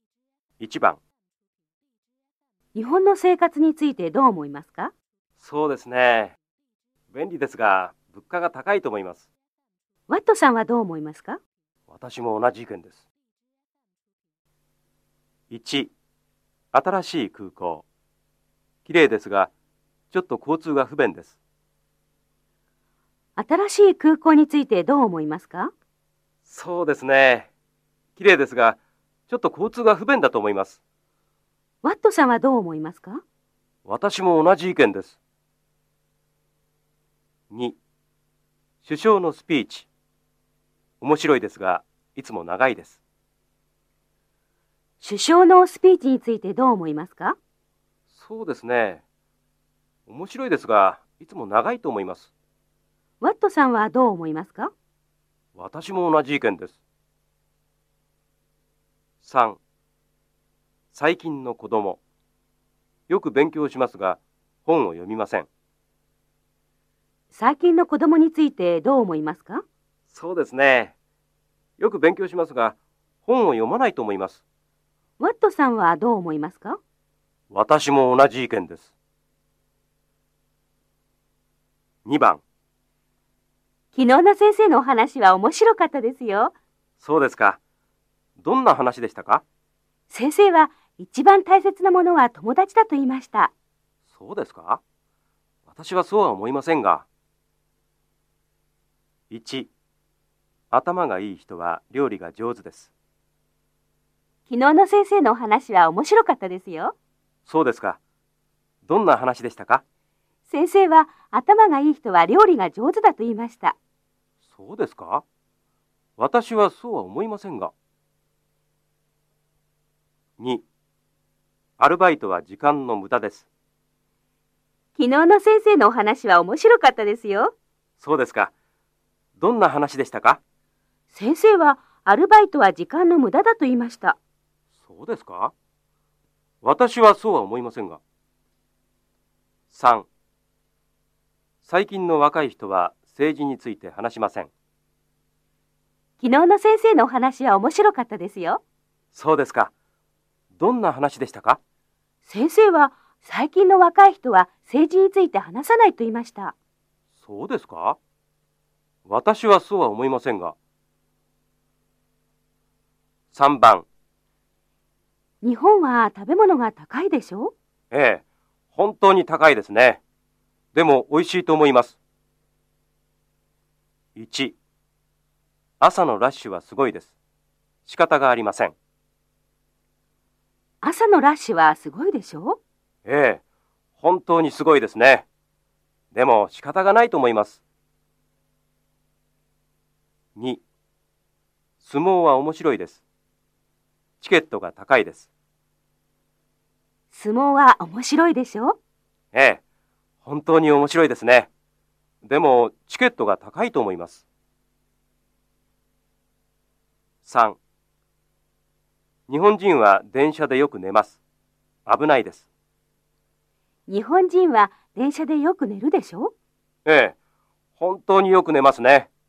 一番日本の生活についてどう思いますかそうですね便利ですが物価が高いと思いますワットさんはどう思いますか私も同じ意見です1新しい空港きれいですがちょっと交通が不便です新しい空港についてどう思いますかそうですねきれいですがちょっと交通が不便だと思いますワットさんはどう思いますか私も同じ意見です2首相のスピーチ面白いですがいつも長いです首相のスピーチについてどう思いますかそうですね面白いですがいつも長いと思いますワットさんはどう思いますか私も同じ意見です3最近の子供よく勉強しますが本を読みません最近の子供についてどう思いますかそうですねよく勉強しますが本を読まないと思いますワットさんはどう思いますか私も同じ意見です2番昨日の先生のお話は面白かったですよ。そうですかどんな話でしたか先生は一番大切なものは友達だと言いました。そうですか私はそうは思いませんが。1. 頭がいい人は料理が上手です。昨日の先生のお話は面白かったですよ。そうですか。どんな話でしたか先生は頭がいい人は料理が上手だと言いました。そうですか私はそうは思いませんが。2. アルバイトは時間の無駄です。昨日の先生のお話は面白かったですよ。そうですか。どんな話でしたか先生はアルバイトは時間の無駄だと言いました。そうですか私はそうは思いませんが。3. 最近の若い人は政治について話しません。昨日の先生のお話は面白かったですよ。そうですか。どんな話でしたか先生は最近の若い人は政治について話さないと言いました。そうですか私はそうは思いませんが。3番。日本は食べ物が高いでしょええ、本当に高いですね。でも美味しいと思います。1. 朝のラッシュはすごいです。仕方がありません。朝のラッシュはすごいでしょええ、本当にすごいですね。でも仕方がないと思います。2. 相撲は面白いです。チケットが高いです。相撲は面白いでしょええ、本当に面白いですね。でも、チケットが高いと思います。3. 日本人は電車でよく寝ます。危ないです。日本人は電車でよく寝るでしょええ、本当によく寝ますね。